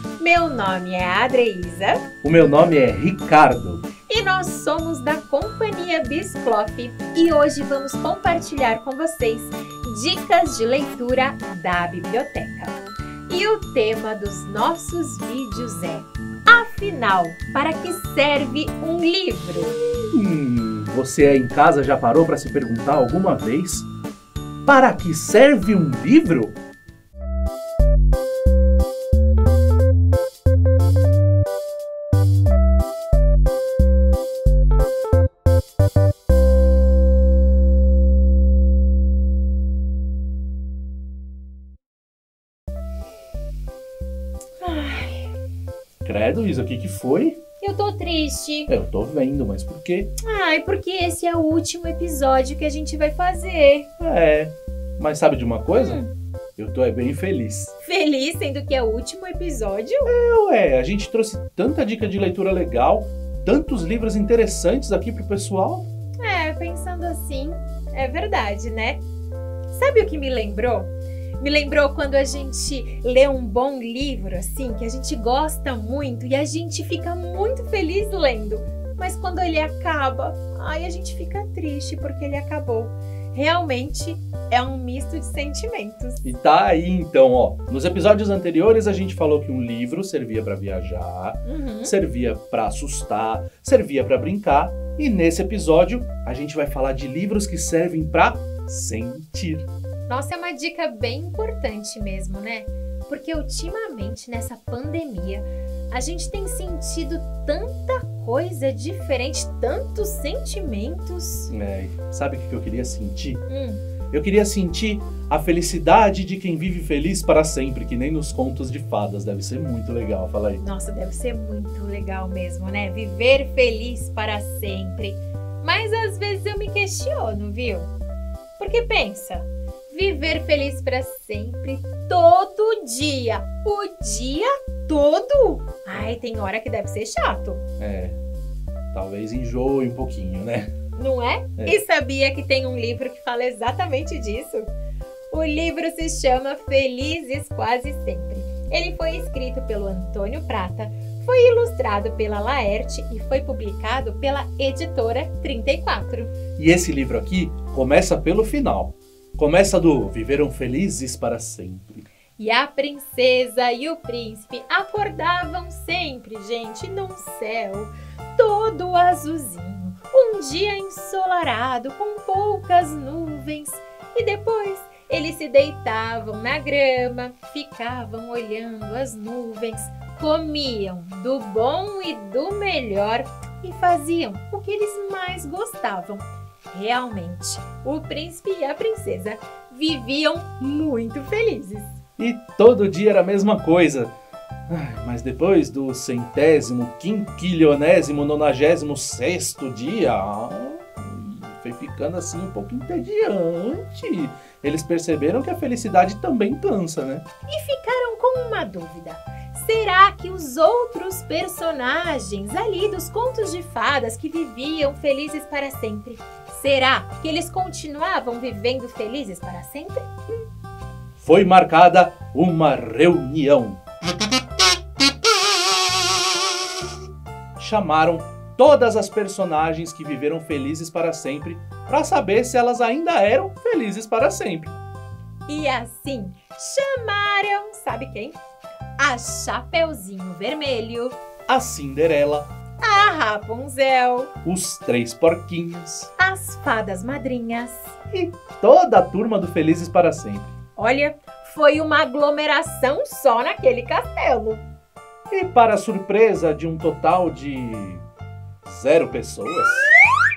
Meu nome é Adreísa. O meu nome é Ricardo. E nós somos da Companhia Biscloff e hoje vamos compartilhar com vocês dicas de leitura da biblioteca. E o tema dos nossos vídeos é Afinal, para que serve um livro? Hum, você aí em casa já parou para se perguntar alguma vez? Para que serve um livro? Credo, Isa, o que, que foi? Eu tô triste. Eu tô vendo, mas por quê? Ai, porque esse é o último episódio que a gente vai fazer. É, mas sabe de uma coisa? Hum. Eu tô é bem feliz. Feliz sendo que é o último episódio? Ué, a gente trouxe tanta dica de leitura legal, tantos livros interessantes aqui pro pessoal. É, pensando assim, é verdade, né? Sabe o que me lembrou? Me lembrou quando a gente lê um bom livro, assim, que a gente gosta muito e a gente fica muito feliz lendo. Mas quando ele acaba, ai, a gente fica triste porque ele acabou. Realmente é um misto de sentimentos. E tá aí então, ó. Nos episódios anteriores a gente falou que um livro servia para viajar, Uhum. servia para assustar, servia para brincar, e nesse episódio a gente vai falar de livros que servem para sentir. Nossa, é uma dica bem importante mesmo, né? Porque ultimamente, nessa pandemia, a gente tem sentido tanta coisa diferente, tantos sentimentos. É, sabe o que eu queria sentir? Hum, Eu queria sentir a felicidade de quem vive feliz para sempre, que nem nos contos de fadas. Deve ser muito legal, fala aí. nossa, deve ser muito legal mesmo, né? Viver feliz para sempre. Mas às vezes eu me questiono, viu? Porque pensa, viver feliz para sempre todo dia, o dia todo. Ai, tem hora que deve ser chato. É, talvez enjoe um pouquinho, né? Não é? É. E sabia que tem um livro que fala exatamente disso? O livro se chama Felizes Quase Sempre. Ele foi escrito pelo Antônio Prata, foi ilustrado pela Laerte e foi publicado pela editora 34. E esse livro aqui começa pelo final. Começa do Viveram Felizes para Sempre. E a princesa e o príncipe acordavam sempre, gente, num céu todo azulzinho. Um dia ensolarado com poucas nuvens. E depois eles se deitavam na grama, ficavam olhando as nuvens, comiam do bom e do melhor e faziam o que eles mais gostavam. Realmente, o príncipe e a princesa viviam muito felizes. E todo dia era a mesma coisa. Mas depois do centésimo, quinquilionésimo, nonagésimo sexto dia, foi ficando assim um pouco entediante. Eles perceberam que a felicidade também cansa, né? e ficaram com uma dúvida. Será que os outros personagens ali dos contos de fadas que viviam felizes para sempre, será que eles continuavam vivendo felizes para sempre? Foi marcada uma reunião. Chamaram todas as personagens que viveram felizes para sempre para saber se elas ainda eram felizes para sempre. E assim chamaram, sabe quem? A Chapeuzinho Vermelho, A Cinderela, a Rapunzel, os três porquinhos as fadas madrinhas. e toda a turma do Felizes para sempre. Olha, foi uma aglomeração só naquele castelo. E para surpresa de um total de zero pessoas,